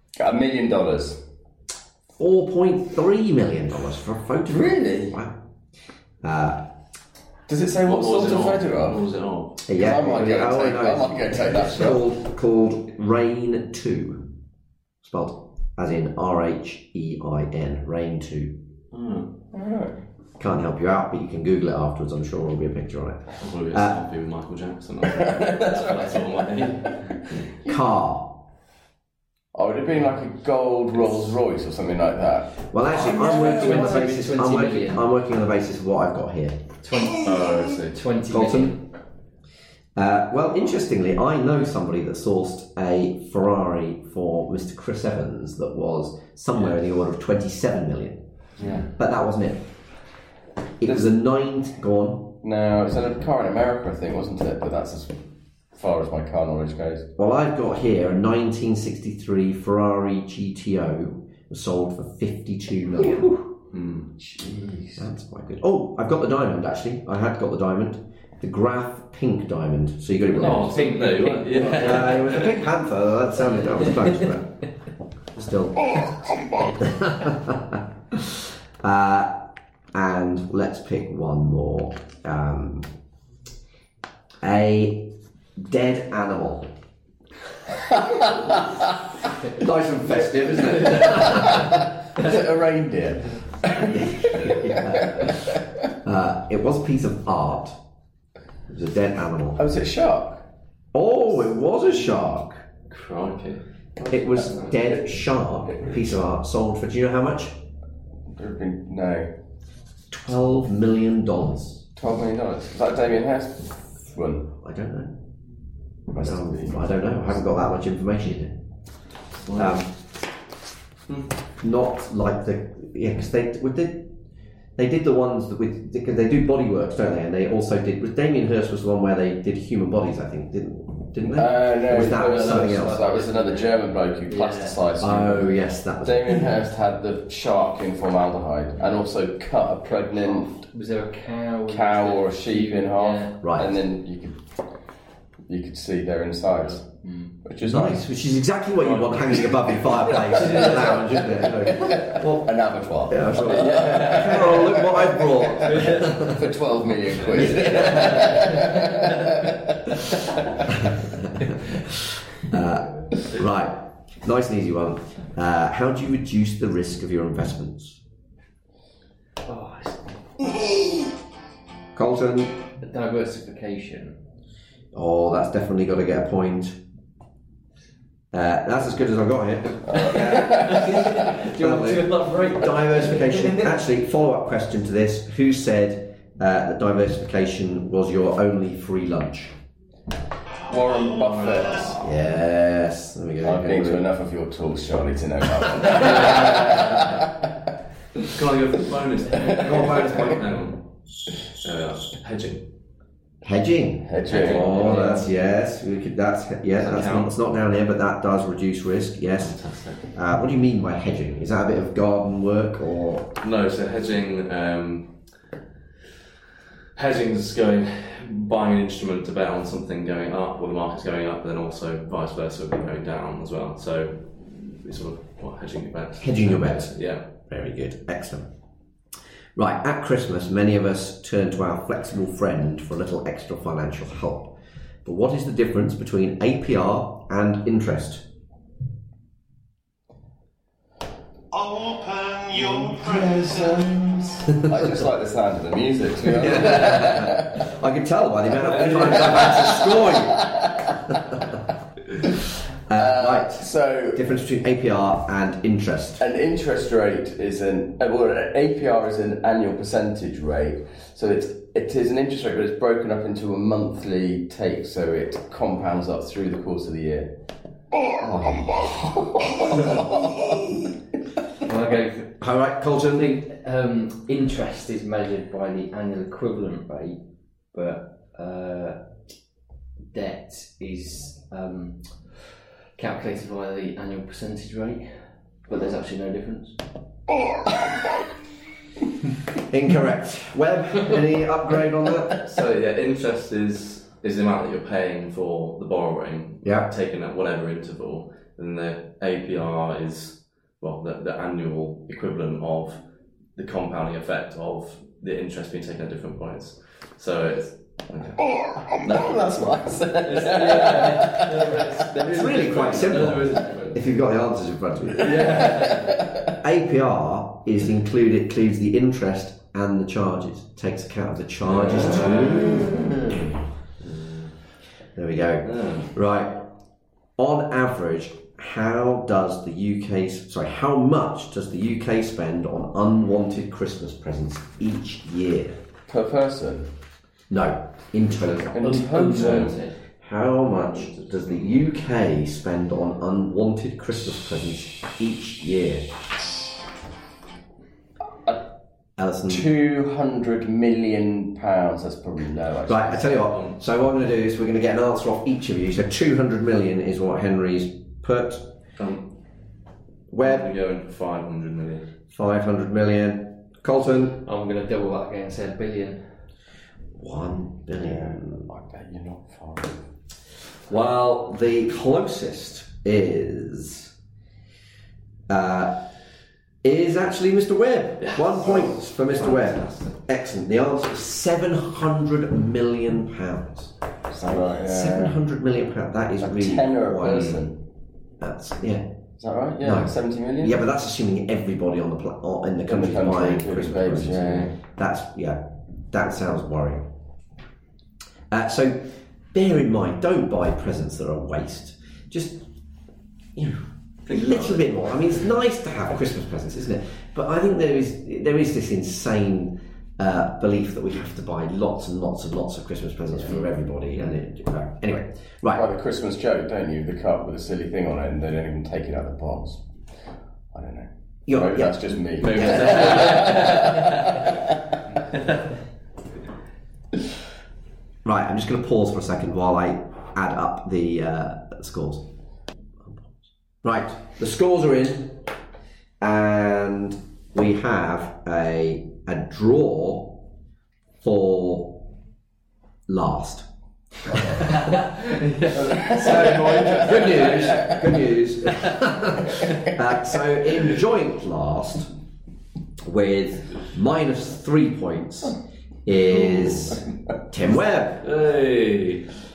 a million dollars. $4.3 million for a photograph. Really? Wow. Uh, Does it say what, was sort of on? What photograph? was it on? yeah, I might go oh, take- no, I might go take that It's shot. called, called Rhein 2. Spelled as in R H E I N, Rhein 2. Alright. Can't help you out, but you can Google it afterwards. I'm sure there'll be a picture on it. Probably a Uh, selfie with Michael Jackson. That's all I need. it. Car. Oh, would it be like a gold Rolls Royce or something like that? Well, actually, I'm working on the basis. I'm working. I'm working on the basis of what I've got here. 20, Oh, I see. 20 Colton? Uh, well, interestingly, I know somebody that sourced a Ferrari for Mr. Chris Evans that was somewhere in the order of 27 million. Yeah. But that wasn't it. It was a nine. Go on. No, it's a car in America, I think, wasn't it? But that's as far as my car knowledge goes. Well, I've got here a 1963 Ferrari GTO was sold for 52 million. Hmm. Jeez. That's quite good. Oh, I've got the diamond actually. I had got the diamond. The Graff Pink Diamond. So you got it wrong. Oh, pink, No, you pink. weren't. Yeah. Uh, it was a Pink Panther. That sounded that was close, but still. uh, and let's pick one more. Um, a dead animal. nice and festive, isn't it? Is it a reindeer? Uh, it was a piece of art. It was a dead animal. Oh, is it a shark? Oh, it was a shark. Crikey. It was dead shark. Piece of art sold for. Do you know how much? There have been- No. Twelve million dollars. $12 million. Is that Damien Hirst one? I don't know. I don't. I don't know. I haven't got that much information here. Um, not like the yeah, because they would they, they did the ones that with because they do body works, don't they? And they also did. Was Damien Hirst was the one where they did human bodies? I think didn't didn't they? Uh, no, Or was that no, no, something else? That was another German bloke who plasticised Oh yes, that was. Damien Hirst had the shark in formaldehyde and also cut a pregnant Was there a cow? cow or a sheep in half, Yeah. Right. and then you could you could see their insides, which is Nice, which is exactly what you want hanging above your fireplace in the lounge, isn't it? Well, An abattoir yeah, sure. Carol, look what I brought. for twelve million quid. Uh, right, nice and easy one. Uh, how do you reduce the risk of your investments? Oh, it's Colton. diversification. Oh, that's definitely got to get a point. Uh, that's as good as I've got here. Do you want to elaborate? Diversification. Actually, follow up question to this: Who said uh, that diversification was your only free lunch? Warren Buffett. Yes. There we go. I've been to enough of your talks, Charlie, to know that one. Can I go for the bonus? Go on, bonus point. Hang on. There we are. Hedging. Hedging. Hedging. Oh, that's yes. We could. That's yeah. That's not, it's not down here, but that does reduce risk. Yes. Fantastic. Uh, what do you mean by hedging? Is that a bit of garden work or? No, so hedging. Um, hedging is going buying an instrument to bet on something going up, or the market's going up, but then also vice versa, going down as well. So it's sort of what hedging your bets. Hedging your bets. Yeah. Very good. Excellent. Right, at Christmas, many of us turn to our flexible friend for a little extra financial help. But what is the difference between APR and interest? Open your presents. I just like the sound of the music. To be honest. I can tell by the amount of times I've had to score you. Uh, right, So difference between APR and interest. An interest rate is an uh, well, an APR is an annual percentage rate. So it's it is an interest rate, but it's broken up into a monthly take, so it compounds up through the course of the year. Can I go for All right, Colton. think um, interest is measured by the annual equivalent rate, but uh, debt is um, calculated by the annual percentage rate. But there's actually no difference. Incorrect. Webb, any upgrade on that? So yeah, interest is is the amount that you're paying for the borrowing, Yeah. taken at whatever interval, and the APR is well the, the annual equivalent of the compounding effect of the interest being taken at different points. So it's okay. No, that's what I said. It's really quite simple. if you've got the answers in front of you. Yeah. APR is included includes the interest and the charges. Takes account of the charges too. Hmm. There we go. Hmm. Right. On average, how does the UK sorry, how much does the UK spend on unwanted Christmas presents each year? Per person. No, in total. In total. How much does the UK spend on unwanted Christmas presents each year? Ellison. Two hundred million pounds. That's probably low. Actually. Right, I tell you what. So what I'm going to do is we're going to get an answer off each of you. So 200 million is what Henry's put. Um, Webb, we're going for 500 million. 500 million. Colton, I'm going to double that again and say a billion. 1 billion. I bet you're not far. Well, the closest is uh, is actually Mr. Webb. One point for Mr. Webb. Excellent. The answer is 700 million pounds. Is that right? Yeah. 700 million pounds. That is A really tenner a quite- person. That's yeah. Is that right? Yeah. No. Seventy million. Yeah, but that's assuming everybody on the pla- in the country country, buying Christmas presents. yeah. That's yeah, that sounds worrying. Uh, so bear in mind, don't buy presents that are a waste. Just you know, a little bit more. I mean, it's nice to have Christmas presents, isn't it? But I think there is there is this insane. Uh, belief that we have to buy lots and lots and lots of Christmas presents for everybody, and it, uh, anyway, right? Like the Christmas joke, don't you? The cup with a silly thing on it, and they don't even take it out of the box. I don't know. Maybe yeah. that's just me. Right, I'm just going to pause for a second while I add up the uh, scores. Right, the scores are in, and we have a a draw for last. so good news, good news. uh, so in joint last with minus three points is Tim Webb. Hey!